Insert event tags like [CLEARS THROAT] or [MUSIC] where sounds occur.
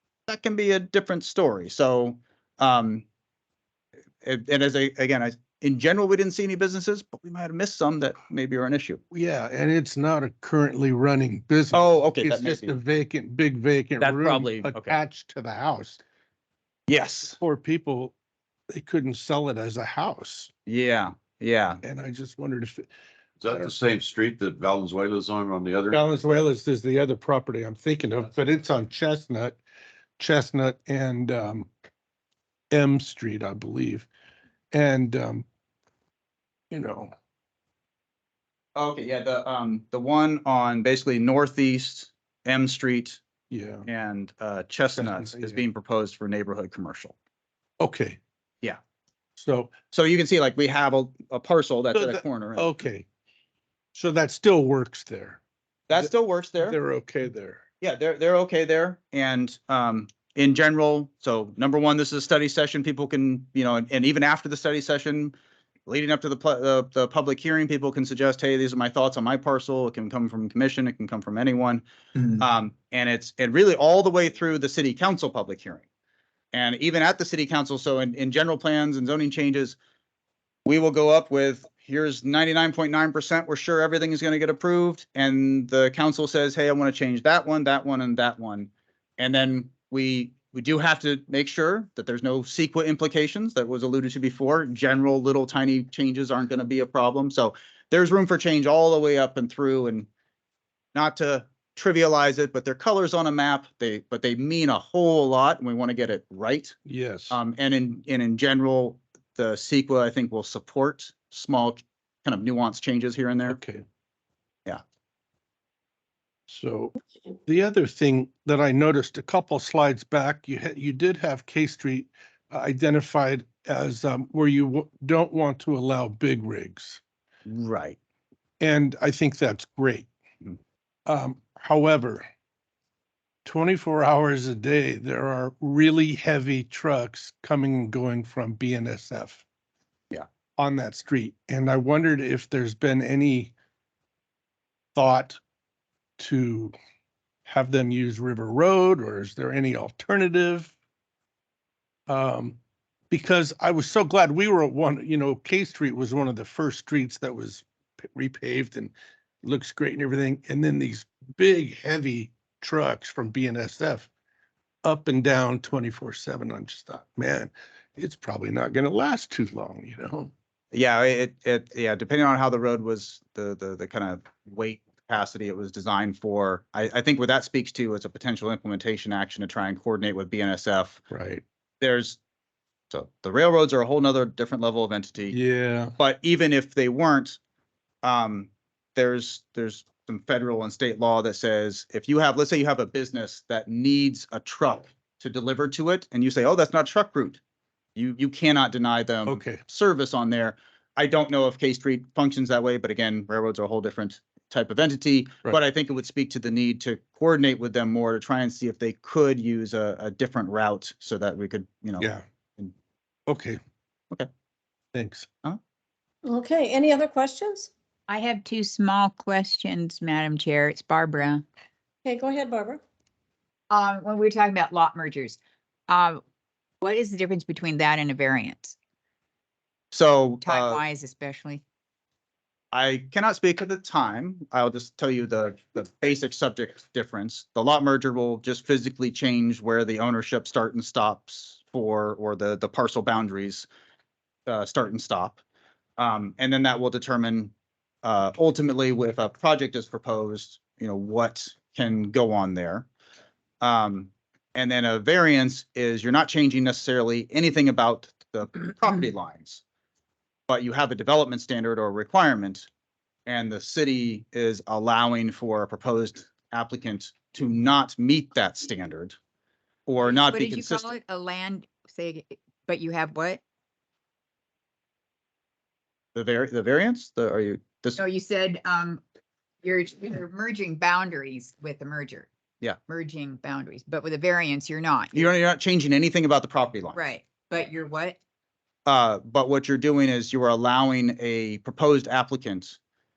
that can be a different story. So, um, and and as I, again, I, in general, we didn't see any businesses, but we might have missed some that maybe are an issue. Yeah, and it's not a currently running business. Oh, okay, It's that may just be, a vacant, big vacant That's room probably- okay. attached to the house. yes, Poor people, they couldn't sell it as a house. yeah, yeah. And I just wondered if Is that the same street that Valenzuela's on, on the other? Valenzuela's is the other property I'm thinking of, but it's on Chestnut, Chestnut and um M Street, I believe. And um, you know, Okay, yeah, the, um, the one on basically northeast M Street yeah, and, uh, Chestnut Chestnut, is yeah. being proposed for neighborhood commercial. okay. Yeah. So, So you can see like we have a, a parcel that's So at oh, a that- corner. and okay. So that still works there. That still works there. They're okay there. Yeah, they're, they're okay there. And, um, in general, so number one, this is a study session. People can, you know, and- and even after the study session, leading up to the, pl- the, the public hearing, people can suggest, hey, these are my thoughts on my parcel. It can come from commission, it can come from anyone. Mm-hmm. Um, and it's, and really all the way through the city council public hearing. And even at the city council, so in, in general plans and zoning changes, we will go up with, here's ninety-nine point nine percent, we're sure everything is gonna get approved. And the council says, hey, I wanna change that one, that one, and that one. And then we, we do have to make sure that there's no CEQA implications that was alluded to before. General little tiny changes aren't gonna be a problem, so there's room for change all the way up and through and not to trivialize it, but they're colors on a map, they, but they mean a whole lot and we wanna get it right. Yes. Um, and in, and in general, the CEQA, I think, will support small kind of nuanced changes here and there. Okay. Yeah. So the other thing that I noticed a couple slides back, you had, you did have K Street identified as um, where you w- don't want to allow big rigs. Right. And I think that's great. Mm. Um, however, twenty-four hours a day, there are really heavy trucks coming and going from BNSF. Yeah. On that street. And I wondered if there's been any thought to have them use River Road or is there any alternative? Um, because I was so glad we were at one, you know, K Street was one of the first streets that was p- repaved and looks great and everything. And then these big, heavy trucks from BNSF up and down twenty-four seven. I'm just thought, man, it's probably not gonna last too long, you know? Yeah, it, it, yeah, depending on how the road was, the, the, the kind of weight capacity it was designed for. I, I think what that speaks to is a potential implementation action to try and coordinate with BNSF. Right. There's, so the railroads are a whole nother different level of entity. Yeah. But even if they weren't, um, there's, there's some federal and state law that says if you have, let's say you have a business that needs a truck to deliver to it and you say, oh, that's not truck route. You, you cannot deny them Okay. service on there. I don't know if K Street functions that way, but again, railroads are a whole different type of entity. But Right. I think it would speak to the need to coordinate with them more to try and see if they could use a, a different route so that we could, you know. Yeah. And- Okay. Okay. Thanks. Okay, any other questions? I have two small questions, Madam Chair. It's Barbara. Okay, go ahead, Barbara. Um, when we were talking about lot mergers, um, what is the difference between that and a variance? So. Time uh, wise especially? I cannot speak at the time. I'll just tell you the, the basic subject difference. The lot merger will just physically change where the ownership start and stops for, or the, the parcel boundaries uh, start and stop. Um, and then that will determine uh, ultimately if a project is proposed, you know, what can go on there. Um, and then a variance is you're not changing necessarily anything about the [CLEARS THROAT] property lines but you have a development standard or requirement, and the city is allowing for a proposed applicant to not meet that standard or not What be did you call consistent. it? A land, say, ag- but you have what? The vari, the variance, the, are you, this, No, you said, um, you're, you're merging boundaries with the merger. Yeah. Merging boundaries, but with a variance, you're not. you're, you're not changing anything about the property line. Right, but you're what? Uh, but what you're doing is you are allowing a proposed applicant